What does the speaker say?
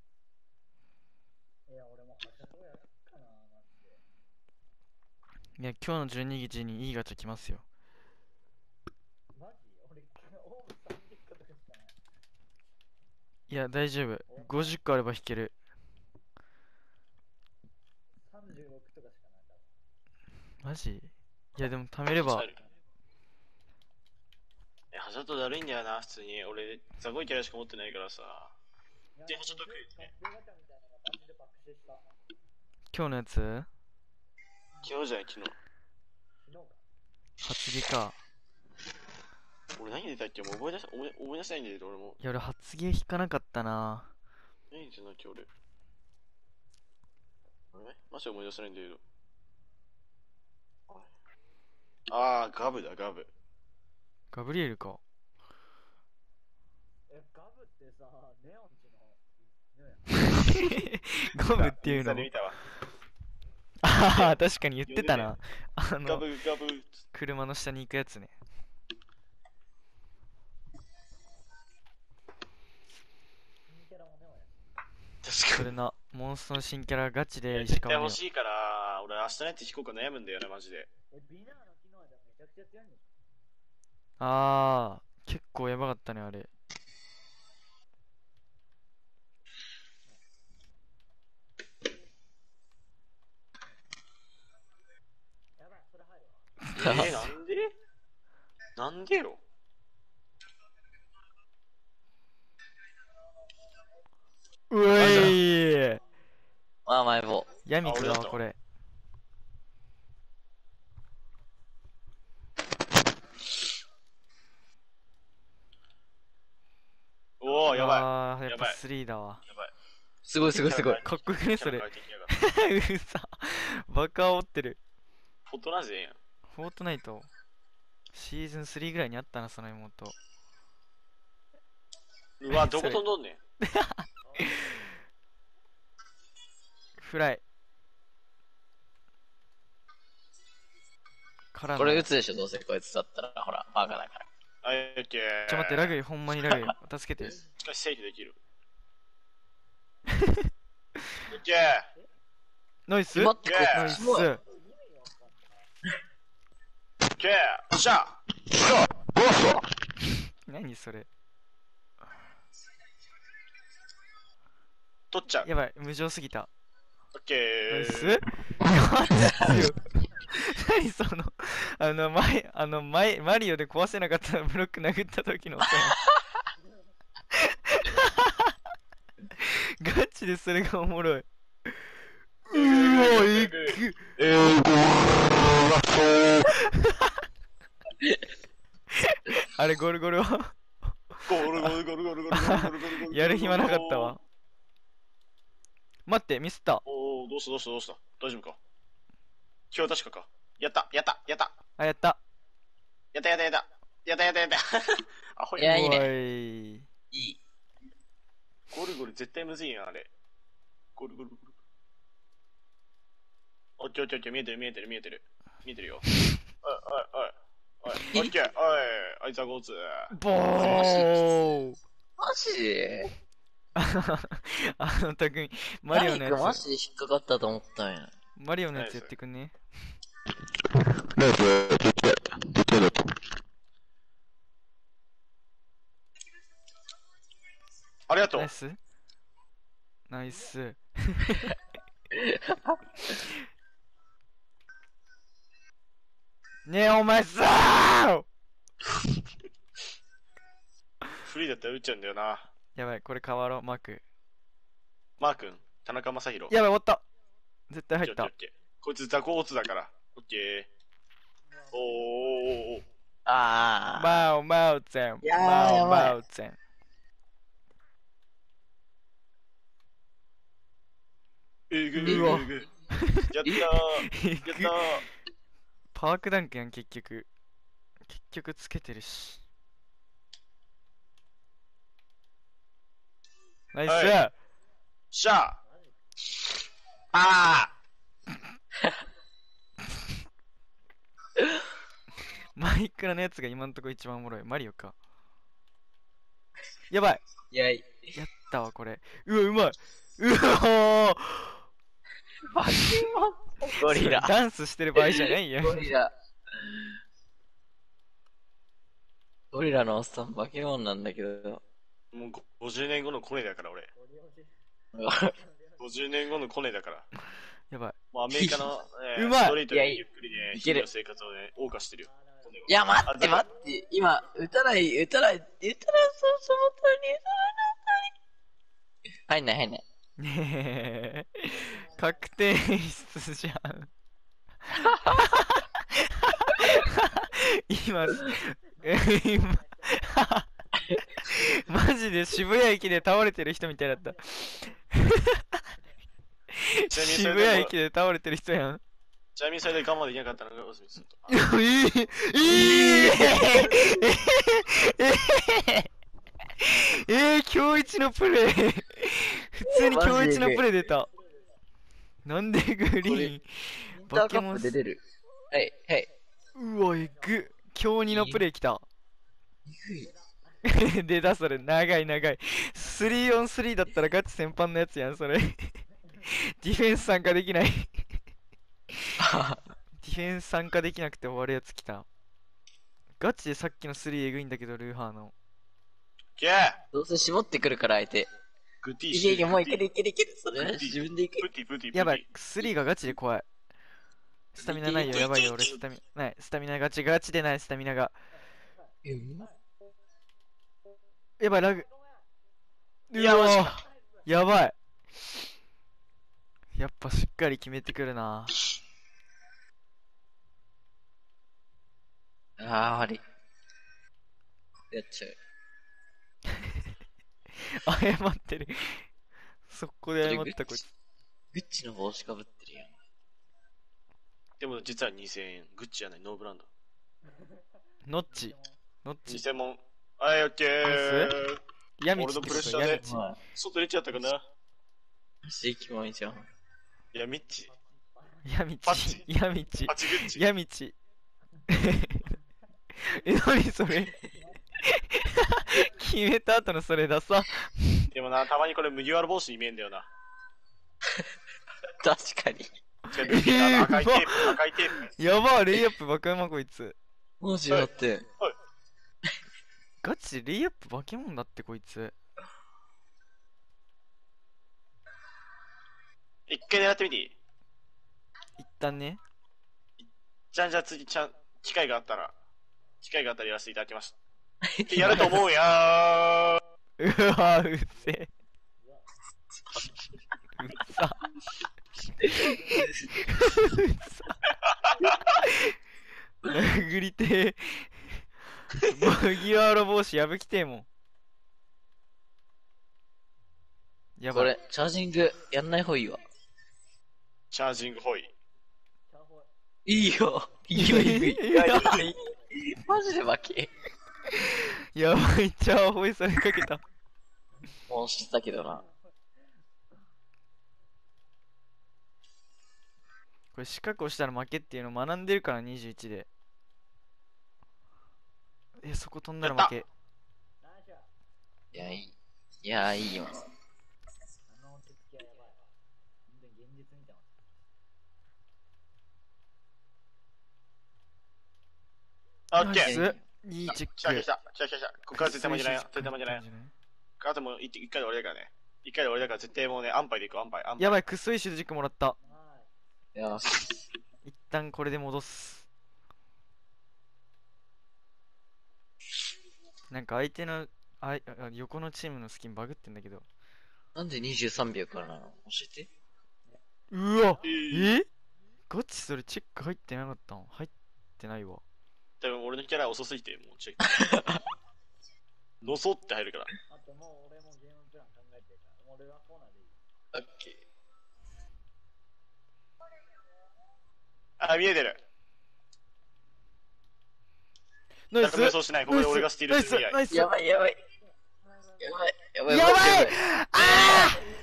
いや今日の12時にいいガチャ来ますよ。い？や大丈夫。50個あれば引けるマジ？いやでも貯めればえ、ハシャトだるいんだよな、普通に。俺、ザコイキャラしか持ってないからさ。で、ハシャト食。今日のやつ？昨日じゃない、昨日。初毛か俺何出たっけ？もう覚え出せ、思い思い出せないんだけど、俺も。いや俺初毛引かなかったな何出たっけ、俺？あれ？マジで思い出せないんだけど。あー、ガブだ、ガブ。ガブリエルかえ、ガブってさ、ネオンチの、ね ガブっていうの。ああ確かに言ってたなあガのブ、ガブ。車の下に行くやつね。確かに。それなモンストの新キャラガチで石川ね絶対欲しいから、俺明日のやつ引こうか悩むんだよね、マジで。え、ビナーのああ、結構やばかったね、あれ。えー、なんで？なんでよ？うえいあ、前棒。闇くだわ、これ。やっぱやばい3だわやばい。すごいすごいすごい。かっこよくねそれうさ バカ煽ってるフォトナジェやん。フォートナイト？シーズン3ぐらいにあったなその妹うわ、どこ飛んどんねん。フライこれ打つでしょ、どうせこいつだったら。ほら、バカだから。はい、オッケー。ちょ待ってラグほんまにラグ助けてしかし制御できる。オッケー。ナイス？ナイスいつすごい。オッケー。おっしゃ 何それ取っちゃう。やばい無情すぎたオッケー。ナイス？何そのあの前あの前マリオで壊せなかったブロック殴った時の ガチでそれがおもろいうわいくあれゴルゴルは？ゴルゴルゴルゴルゴルゴルゴルゴルゴルやる暇なかったわ。待ってミスったおお、どうしたどうしたどうした大丈夫か今日確かか。やったやったやったあやったやったやったやったやったやったやったアホやいやいいねおいいい。ゴルゴル絶対むずいやん、あれ。ゴルゴルゴル。オッケーオッケーオッケー、見えてる見えてる見えてる。見えてるよ。おいおいおい。おい、オッケー、おい、あいつはゴーツ。ボーマジ？あの匠、マリオのやつ、ジで引っかかったと思ったんや。マリオのやつやってくんね。ありがとうナイ。スナイス。ねえ、お前さフリーだったら打っちゃうんだよな。やばい、これ変わろう、マーク。マー君、田中将大。やばい、終わった。絶対入ったこいつ雑魚オツだから。オッケー。おーおーおーああ。マウマウゼン。マウマウゼン。えぐぐうわぐぐ。やったー。やったー。パークダンクやん、結局。結局つけてるし。ナイス、はしゃああ マイクラのやつが今んとこ一番おもろい。マリオか。やばいいや、いやったわ、これ。うわ、うまいうわバケモンゴリラ。ダンスしてる場合じゃないやん。ゴリラ。ゴリラのおっさんバケモンなんだけど。ーもうご50年後のコネだから俺。50年後のコネだから。やばい。もうアメリカの、ね、うまいストリートでゆっくりね、いける日々の生活をね、謳歌してるよ。いや、待って待って。今、打たない、打たない、打たない、そうそう、本当に打たない、入んない、入んない。ねえ。確定演出じゃん。今、え今、マジで渋谷駅で倒れてる人みたいだった。渋谷駅で倒れてる人やん。ちなみにそれで我慢できなかったのが、おすみさんと。いやいいいいえー、今日一のプレイ。普通に今日一のプレイ出た。なんでグリーンインターカップで出る。はい、はい。うわえぐ。今日二のプレイ来た。出たそれ。長い長い。3on3 だったらガチ先般のやつやんそれ。ディフェンス参加できない。ディフェンス参加できなくて終わるやつ来た。ガチでさっきの3えぐいんだけどルーハーのけーどうせ絞ってくるから相手。グッティーいけいけ、もういけるる。いけるいける。それ自分でいけプティプティプティ。やばい、3がガチで怖い。スタミナないよ、やばいよ、俺スタミナ、ない、スタミナガチ、ガチでない、スタミナが。うんやばい、ラグ。やマジわやばい。やっぱしっかり決めてくるな。ああ、悪い。やっちゃう。謝ってる。速攻で謝ったこいつ。グッチの帽子かぶってるやん。でも実は2000円。グッチじゃない、ノーブランド。ノッチ。ノッチ。2000問。はい、オッケー。ヤミチ俺のプレッシャーでヤミチ。は外出ちゃったかな。い。正規もいいじゃん。いや、ミッチ。ヤミチチ。ヤミチ。ヤミチ。え、なにそれ？決めた後のそれださ。でもな、たまにこれ麦わら帽子に見えんだよな。確かに。赤いテープ、赤いテープ。やばい、レイアップバカうまこいつ。マジだって。ガチでレイアップバケモンだってこいつ。一回狙ってみていい？一旦ね。じゃんじゃあ次、ちゃん、機会があったら、機会があったらやらせていただきます。ってやると思うやー。うわうっせえ。うっさ。うっさ。殴りてえ。麦わら帽子破きてえもん。やばい。これ、チャージングやんない方がいいわ。チャージングホイ。いいよ。いいよ、いいよ。いいよいいよマジで負け。やばいじゃあ吠えされかけた。もうしったけどな。これ四角をしたら負けっていうの学んでるから21で。え、そこ飛んだら負け。いや、いい。いや、いいよ。オッケー。ナイスいいチェッ来た来ク。た来た来た来た。ここから絶対負けないよ。絶対負けないよ。あともう一一回で終わりだからね。一回で終わりだから絶対もうね、安牌でいこう、安牌。やばい、くっそいいシュート軸もらった。はい。いや、一旦これで戻す。なんか相手の、あいあ横のチームのスキンバグってんだけど。なんで23秒からなの？教えて。うわえーえ？ガチそれチェック入ってなかったん？入ってないわ。多分俺のキャラ遅すぎて、もうチェック。のそって入るから。あともう俺もゲームプラン考えてるから、俺はコーナーでいい。オッケあ、見えてる。ナイス誰も予想しない。ここで俺がスティールす。やばいやばい。やばい。やばい。やばいマジであ